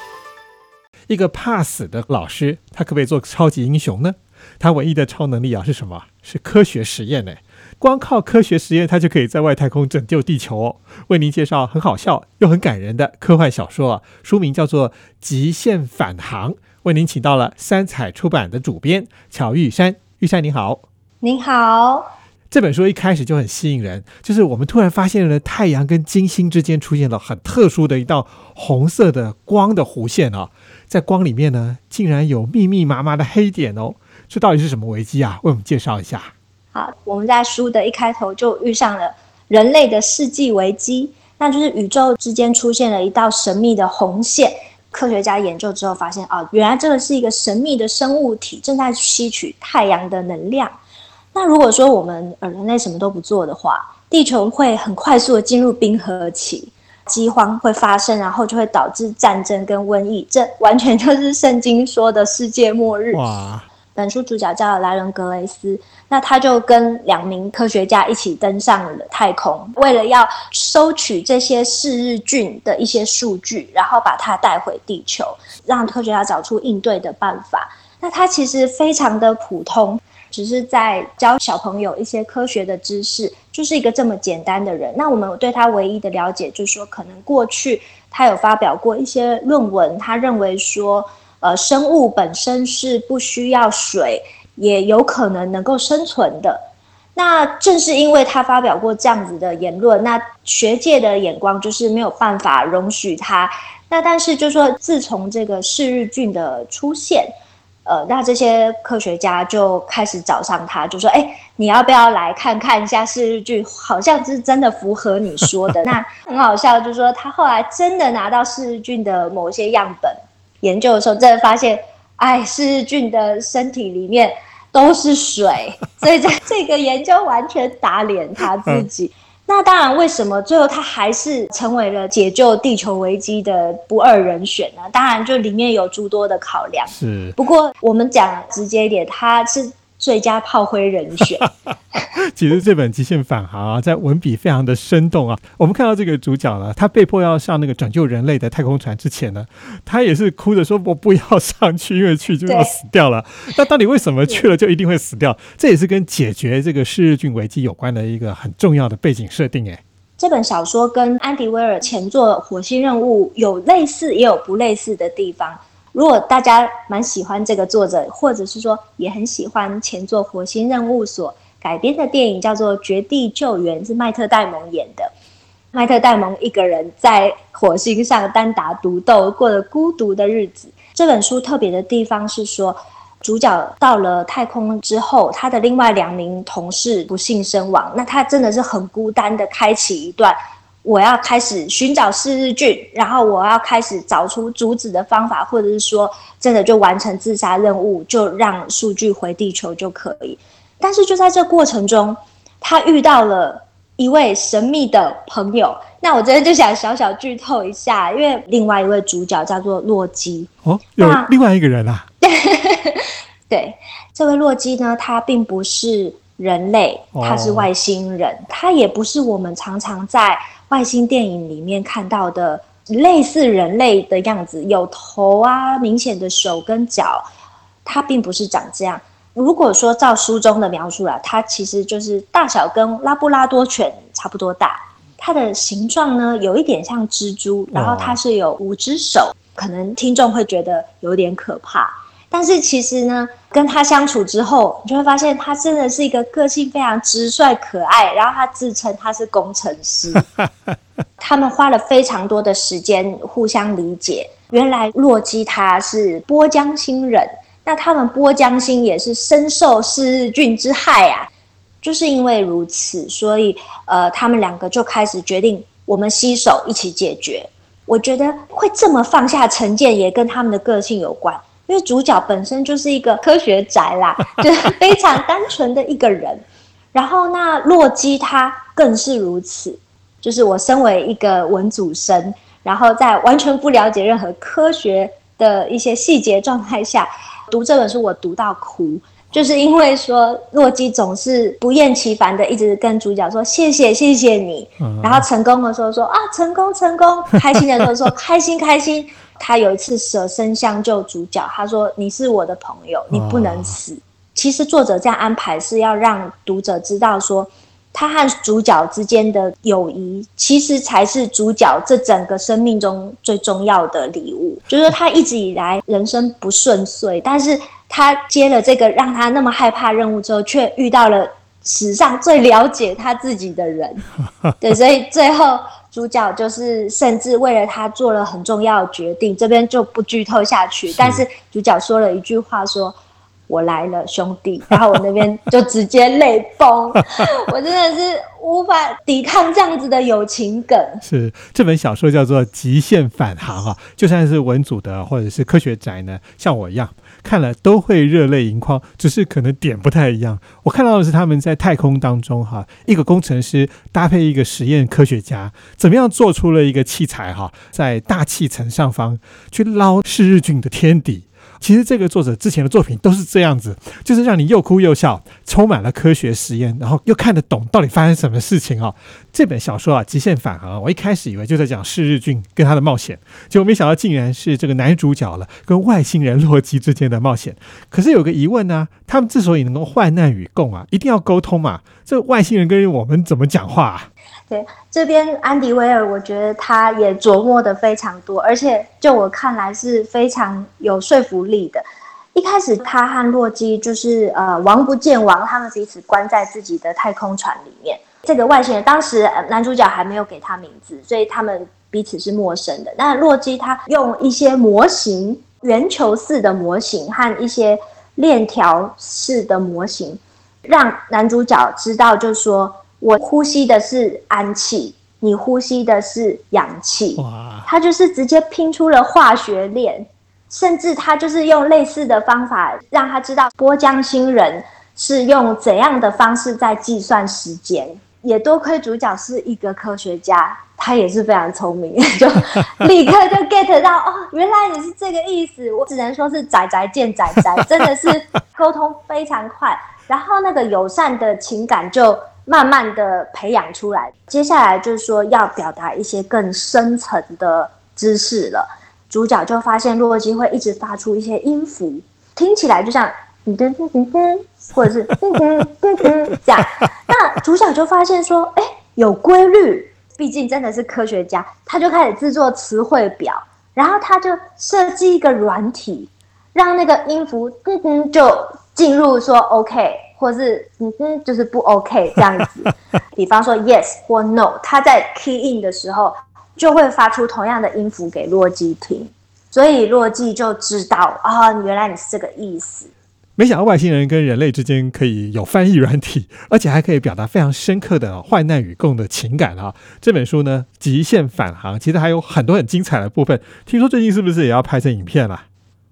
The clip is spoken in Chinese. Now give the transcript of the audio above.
一个怕死的老师，他可不可以做超级英雄呢？他唯一的超能力啊是什么？是科学实验呢？光靠科学实验，他就可以在外太空拯救地球哦。为您介绍很好笑又很感人的科幻小说啊，书名叫做《极限返航》。为您请到了三彩出版的主编乔玉山，玉山您好，您好。这本书一开始就很吸引人，就是我们突然发现了太阳跟金星之间出现了很特殊的一道红色的光的弧线啊，在光里面呢，竟然有密密麻麻的黑点哦，这到底是什么危机啊？为我们介绍一下。好，我们在书的一开头就遇上了人类的世纪危机，那就是宇宙之间出现了一道神秘的红线。科学家研究之后发现，哦，原来这个是一个神秘的生物体正在吸取太阳的能量。那如果说我们呃人类什么都不做的话，地球会很快速的进入冰河期，饥荒会发生，然后就会导致战争跟瘟疫，这完全就是圣经说的世界末日。哇！本书主角叫莱伦格雷斯，那他就跟两名科学家一起登上了太空，为了要收取这些嗜日菌的一些数据，然后把它带回地球，让科学家找出应对的办法。那他其实非常的普通。只是在教小朋友一些科学的知识，就是一个这么简单的人。那我们对他唯一的了解，就是说，可能过去他有发表过一些论文，他认为说，呃，生物本身是不需要水，也有可能能够生存的。那正是因为他发表过这样子的言论，那学界的眼光就是没有办法容许他。那但是就是说，自从这个嗜日菌的出现。呃，那这些科学家就开始找上他，就说：“哎，你要不要来看看一下四日菌？好像是真的符合你说的。”那很好笑，就是说他后来真的拿到四日菌的某些样本研究的时候，真的发现，哎，四日菌的身体里面都是水，所以在这个研究完全打脸他自己。那当然，为什么最后他还是成为了解救地球危机的不二人选呢？当然，就里面有诸多的考量。是，不过我们讲直接一点，他是。最佳炮灰人选。其实这本《极限返航》啊，在文笔非常的生动啊。我们看到这个主角呢，他被迫要上那个拯救人类的太空船之前呢，他也是哭着说：“我不要上去，因为去就要 死掉了。”那到底为什么去了就一定会死掉？这也是跟解决这个嗜日菌危机有关的一个很重要的背景设定。哎，这本小说跟安迪威尔前作《火星任务》有类似，也有不类似的地方。如果大家蛮喜欢这个作者，或者是说也很喜欢前作《火星任务》所改编的电影，叫做《绝地救援》，是麦特戴蒙演的。麦特戴蒙一个人在火星上单打独斗，过了孤独的日子。这本书特别的地方是说，主角到了太空之后，他的另外两名同事不幸身亡，那他真的是很孤单的开启一段。我要开始寻找四日菌，然后我要开始找出阻止的方法，或者是说真的就完成自杀任务，就让数据回地球就可以。但是就在这过程中，他遇到了一位神秘的朋友。那我这边就想小小剧透一下，因为另外一位主角叫做洛基哦，有另外一个人啊。对，这位洛基呢，他并不是人类，他是外星人，他也不是我们常常在。外星电影里面看到的类似人类的样子，有头啊，明显的手跟脚，他并不是长这样。如果说照书中的描述啊，它其实就是大小跟拉布拉多犬差不多大。它的形状呢，有一点像蜘蛛，然后它是有五只手，可能听众会觉得有点可怕。但是其实呢，跟他相处之后，你就会发现他真的是一个个性非常直率可爱。然后他自称他是工程师，他们花了非常多的时间互相理解。原来洛基他是波江星人，那他们波江星也是深受嗜日菌之害啊。就是因为如此，所以呃，他们两个就开始决定，我们携手一起解决。我觉得会这么放下成见，也跟他们的个性有关。因为主角本身就是一个科学宅啦，就是非常单纯的一个人。然后那洛基他更是如此，就是我身为一个文组生，然后在完全不了解任何科学的一些细节状态下读这本书，我读到哭。就是因为说洛基总是不厌其烦的一直跟主角说谢谢谢谢你，然后成功的时候说啊成功成功，开心的时候说 开心开心。他有一次舍身相救主角，他说你是我的朋友，你不能死。其实作者这样安排是要让读者知道说。他和主角之间的友谊，其实才是主角这整个生命中最重要的礼物。就是他一直以来人生不顺遂，但是他接了这个让他那么害怕任务之后，却遇到了史上最了解他自己的人。对，所以最后主角就是甚至为了他做了很重要的决定。这边就不剧透下去，但是主角说了一句话说。我来了，兄弟！然后我那边就直接泪崩，我真的是无法抵抗这样子的友情梗。是这本小说叫做《极限返航》啊，就算是文组的或者是科学宅呢，像我一样看了都会热泪盈眶，只是可能点不太一样。我看到的是他们在太空当中哈，一个工程师搭配一个实验科学家，怎么样做出了一个器材哈，在大气层上方去捞嗜日菌的天敌。其实这个作者之前的作品都是这样子，就是让你又哭又笑，充满了科学实验，然后又看得懂到底发生什么事情哦。这本小说啊，《极限返航》，我一开始以为就在讲是日俊跟他的冒险，结果没想到竟然是这个男主角了跟外星人洛基之间的冒险。可是有个疑问呢，他们之所以能够患难与共啊，一定要沟通嘛？这外星人跟我们怎么讲话？啊？对，这边安迪威尔，我觉得他也琢磨的非常多，而且就我看来是非常有说服力的。一开始他和洛基就是呃王不见王，他们彼此关在自己的太空船里面。这个外星人当时男主角还没有给他名字，所以他们彼此是陌生的。那洛基他用一些模型，圆球式的模型和一些链条式的模型，让男主角知道，就是说。我呼吸的是氨气，你呼吸的是氧气。哇！他就是直接拼出了化学链，甚至他就是用类似的方法让他知道波江星人是用怎样的方式在计算时间。也多亏主角是一个科学家，他也是非常聪明，就立刻就 get 到哦，原来你是这个意思。我只能说是仔仔见仔仔，真的是沟通非常快，然后那个友善的情感就。慢慢的培养出来，接下来就是说要表达一些更深层的知识了。主角就发现洛基会一直发出一些音符，听起来就像噔噔噔噔，或者是噔噔噔噔这样。那主角就发现说，哎，有规律，毕竟真的是科学家，他就开始制作词汇表，然后他就设计一个软体，让那个音符噔噔就进入说 OK。或是嗯哼，就是不 OK 这样子。比方说 yes 或 no，他在 key in 的时候就会发出同样的音符给洛基听，所以洛基就知道啊，原来你是这个意思。没想到外星人跟人类之间可以有翻译软体，而且还可以表达非常深刻的患难与共的情感啊！这本书呢，《极限返航》其实还有很多很精彩的部分。听说最近是不是也要拍成影片了？